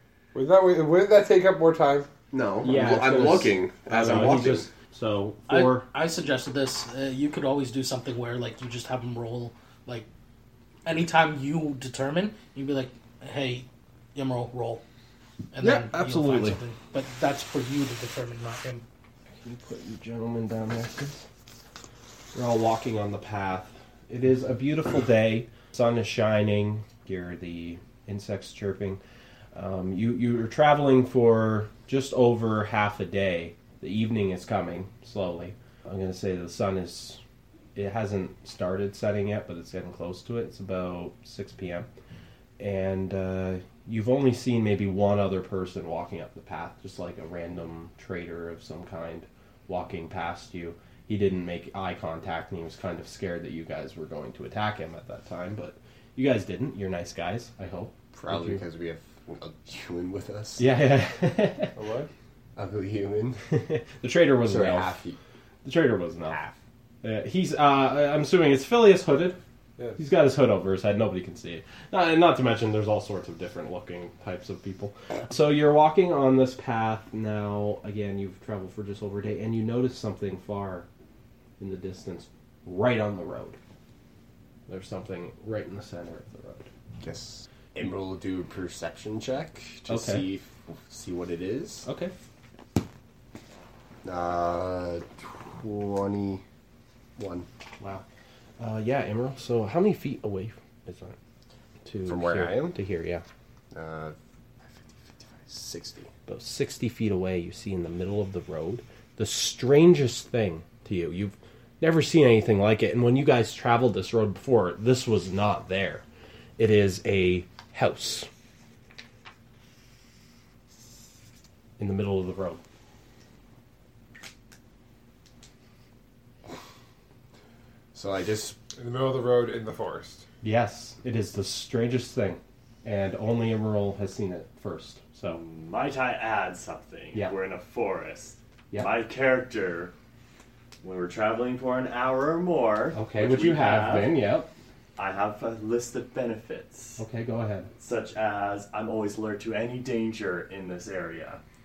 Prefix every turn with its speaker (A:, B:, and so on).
A: Would that wouldn't that take up more time?
B: No,
C: Yeah,
B: I'm,
C: it's
B: I'm
C: gonna s-
B: looking as
C: Uh,
B: I'm
C: he
B: walking.
C: just- so,
D: I,
C: four.
D: I suggested this. Uh, you could always do something where, like, you just have them roll, like, anytime you determine, you'd be like, "Hey, Emerald, roll," and
C: Yeah,
D: then you'll
C: absolutely.
D: Find something. But that's for you to determine, not him.
C: you put you gentlemen down there, please? We're all walking on the path. It is a beautiful day. Sun is shining. Hear the insects chirping. Um, you you are traveling for just over half a day. The evening is coming slowly. I'm gonna say the sun is. It hasn't started setting yet, but it's getting close to it. It's about 6 p.m. and uh, you've only seen maybe one other person walking up the path, just like a random trader of some kind walking past you. He didn't make eye contact, and he was kind of scared that you guys were going to attack him at that time. But you guys didn't. You're nice guys, I hope.
B: Probably
C: Did you-
B: because we have a human with us.
C: Yeah, yeah.
A: A what?
B: Ugly human.
C: the trader was an
B: Sorry,
C: elf.
B: half. hu-
C: The trader was an elf. Uh, he's. Uh, I'm assuming it's Phileas hooded.
A: Yes.
C: He's got his hood over his head. Nobody can see it. Not, and not to mention, there's all sorts of different looking types of people. So you're walking on this path now. Again, you've traveled for just over a day, and you notice something far in the distance, right on the road. There's something right in the center of the road.
B: Guess Emerald will do a perception check to
C: Okay. Oh.
B: see see what it is.
C: Okay.
B: Uh, twenty-one.
C: Wow. Uh, yeah, Emerald. So how many feet away is that? To
B: From where
C: here-
B: I am?
C: To here, yeah.
B: Uh, 50, 55, 60.
C: about 60 feet away, you see in the middle of the road the strangest thing to you. You've never seen anything like it. And when you guys traveled this road before, this was not there. It is a house in the middle of the road.
B: So I just
A: In the middle of the road in the forest.
C: Yes, it is the strangest thing. And only Emerald has seen it first. So,
E: Might I add something?
C: Yeah.
E: We're in a forest.
C: Yeah.
E: My character, when we're traveling for an hour or more,
C: okay,
E: which
C: would
E: we
C: you have been? Yep.
E: I have a list of benefits,
C: Okay, go ahead.
E: such as I'm always alert to any danger in this area.